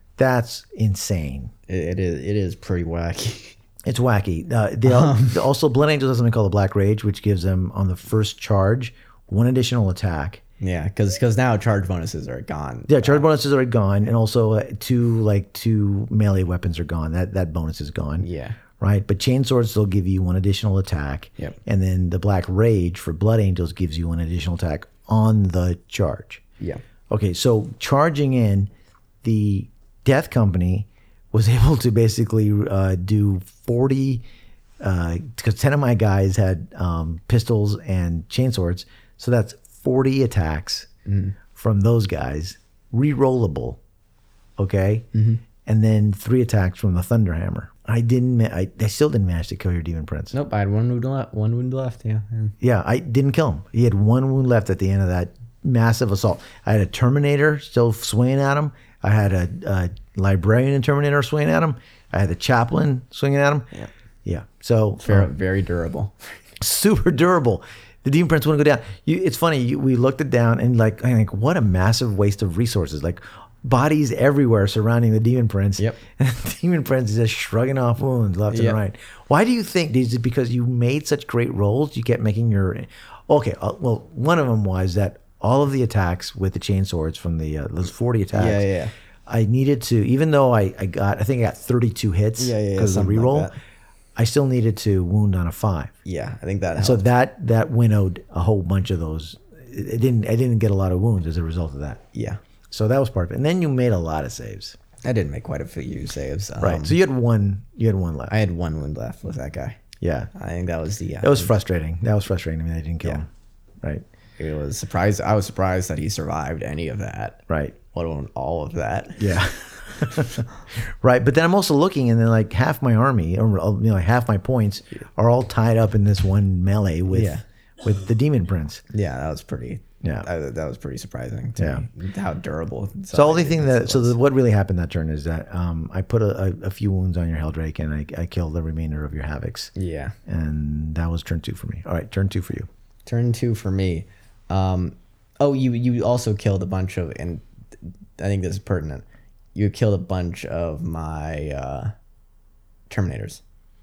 That's insane. It, it is. It is pretty wacky. It's wacky. Uh, they al- also Blood Angels has something called the Black Rage, which gives them on the first charge one additional attack. yeah, because now charge bonuses are gone. Yeah, charge bonuses are gone, and also uh, two like two melee weapons are gone. That that bonus is gone. Yeah. Right, but chain swords will give you one additional attack, Yep. and then the Black Rage for Blood Angels gives you an additional attack on the charge. Yeah. Okay, so charging in, the Death Company was able to basically uh, do 40, because 10 of my guys had um, pistols and chainswords. So that's 40 attacks from those guys, rerollable. Okay? And then three attacks from the Thunderhammer. I didn't, ma- I, I still didn't manage to kill your Demon Prince. Nope. I had one wound left. One wound left. Yeah. yeah. Yeah, I didn't kill him. He had one wound left at the end of that massive assault. I had a Terminator still swinging at him. I had a, a librarian and Terminator swinging at him. I had the chaplain swinging at him. Yeah. Yeah. So um, Very, very durable. super durable. The demon prints wouldn't go down. You, it's funny. You, we looked it down and like, I think what a massive waste of resources. Like bodies everywhere surrounding the demon prince. Yep. And the demon prince is just shrugging off wounds left Yep. and right. Why do you think? Is it because you made such great rolls? You kept making your. Okay. Uh, well, one of them was that all of the attacks with the chain swords from the uh, those forty attacks. Yeah, yeah, yeah. I needed to, even though I, I got, I think I got 32 hits Yeah, yeah, yeah, because of the something reroll, like that. I still needed to wound on a five. Yeah, I think that helped. So that that winnowed a whole bunch of those. It it didn't. I didn't get a lot of wounds as a result of that. yeah, So that was part of it. And then you made a lot of saves, I did make quite a few saves. Um, right? so you had one. You had one left. I had one wound left with that guy. yeah, I think that was the. Uh, that was frustrating. That was frustrating. I mean, they didn't kill him. Right. It was surprised. I was surprised that he survived any of that. Right. Let alone all of that. Yeah. right. But then I'm also looking, and then like half my army, or uh, you know, half my points are all tied up in this one melee with Yeah. with the demon prince. Yeah, that was pretty. Yeah. I, that was pretty surprising. To Yeah. me, how durable. So the only thing that so the, what really happened that turn is that um, I put a, a, a few wounds on your Heldrake and I, I killed the remainder of your Havocs, yeah. and that was turn two for me. All right, turn two for you. Turn two for me. Um, oh, you you also killed a bunch of, and I think this is pertinent. You killed a bunch of my uh, Terminators.